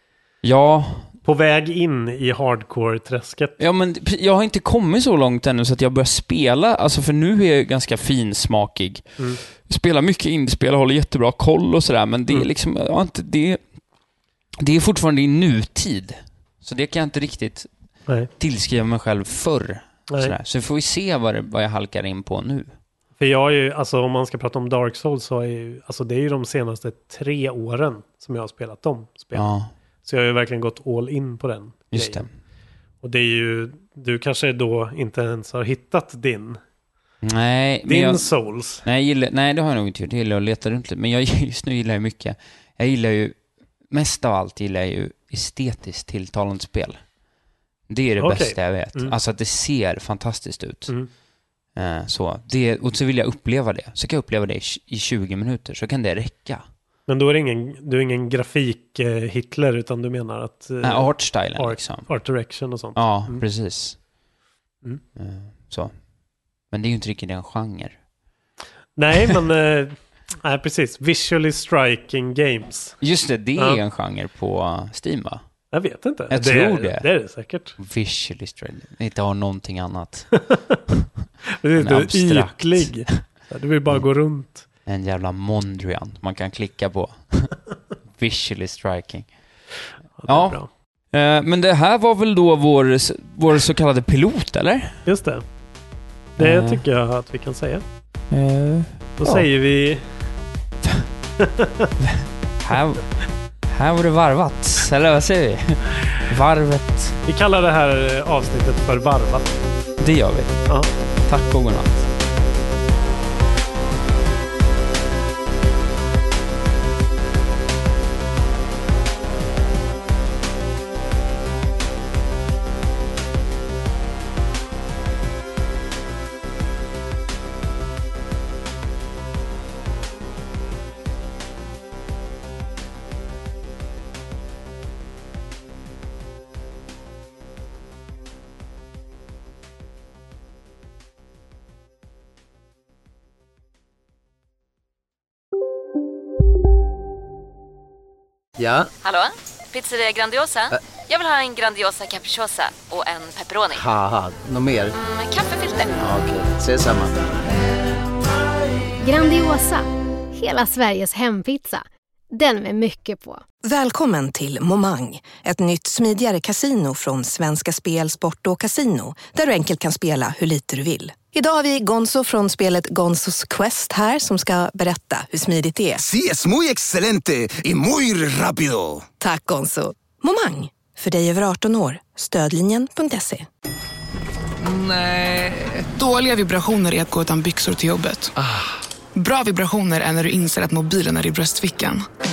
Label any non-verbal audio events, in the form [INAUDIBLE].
Ja, På väg in i hardcore-träsket. Ja, men jag har inte kommit så långt ännu så att jag börjar spela, alltså för nu är jag ganska finsmakig. Mm. Spelar mycket indiespel, håller jättebra koll och sådär, men det är Mm. liksom, jag har inte, det, det är fortfarande i nutid. Så det kan jag inte riktigt Nej. tillskriva mig själv förr. Nej. Sådär. Så får vi se vad, det, vad jag halkar in på nu. För jag är ju, alltså om man ska prata om Dark Souls så är ju, alltså det är ju de senaste tre åren som jag har spelat de spelen. Ja, Så jag har ju verkligen gått all in på den. just grejen. det. Och det är ju, du kanske då inte ens har hittat din, Nej, men din jag, Souls. nej, jag gillar, nej, det har jag nog inte gjort. Jag gillar att leta runt lite. Men jag, [LAUGHS] just nu gillar jag mycket. Jag gillar ju, mest av allt gillar jag ju estetiskt tilltalande spel. Det är det Okej. bästa jag vet. Mm. Alltså att det ser fantastiskt ut. Mm. Eh, så. Det, och så vill jag uppleva det. Så kan jag uppleva det i tj- i 20 minuter, så kan det räcka. Men då är det ingen, du är ingen grafik-Hitler utan du menar att eh, Nej, artstylen art- liksom. art direction och sånt. Ja, Mm. precis. Mm. Eh, Så. Men det är ju inte riktigt en genre. Nej, men eh, nej, precis. Visually striking games. Just det, det Ja. är en genre på Steam va? Jag vet inte. Jag det tror är, det. Det är det säkert. Visually striking. Inte har någonting annat. Du är inte abstrakt. Mm. ytlig. Du vill bara gå runt. En jävla Mondrian man kan klicka på. Visually striking. Ja, det är Ja. bra. Eh, Men det här var väl då vår, vår så kallade pilot, eller? Just det. Det Eh. tycker jag att vi kan säga. Eh, Då Ja. säger vi Här, här var det varvat. Eller vad säger vi? Varvet. Vi kallar det här eh, avsnittet för varvat. Det gör vi. Ja. Tack och godnatt. Ja, Hallå? Pizzeria Grandiosa? Jag vill ha en Grandiosa capriciosa och en pepperoni. haha, något mer? Med kaffefilter. Ja, Okej, ses samma. Grandiosa, hela Sveriges hempizza. Den med mycket på. Välkommen till Momang, ett nytt smidigare casino från Svenska Spel, Sport och Casino där du enkelt kan spela hur lite du vill. Idag har vi Gonzo från spelet Gonzos Quest här som ska berätta hur smidigt det är. Sí, es muy excelente y muy rápido. Tack Gonzo! Momang, för dig över 18 år. Stödlinjen.se. Nej. Dåliga vibrationer är att gå utan byxor till jobbet. Bra vibrationer är när du inser att mobilen är i bröstfickan.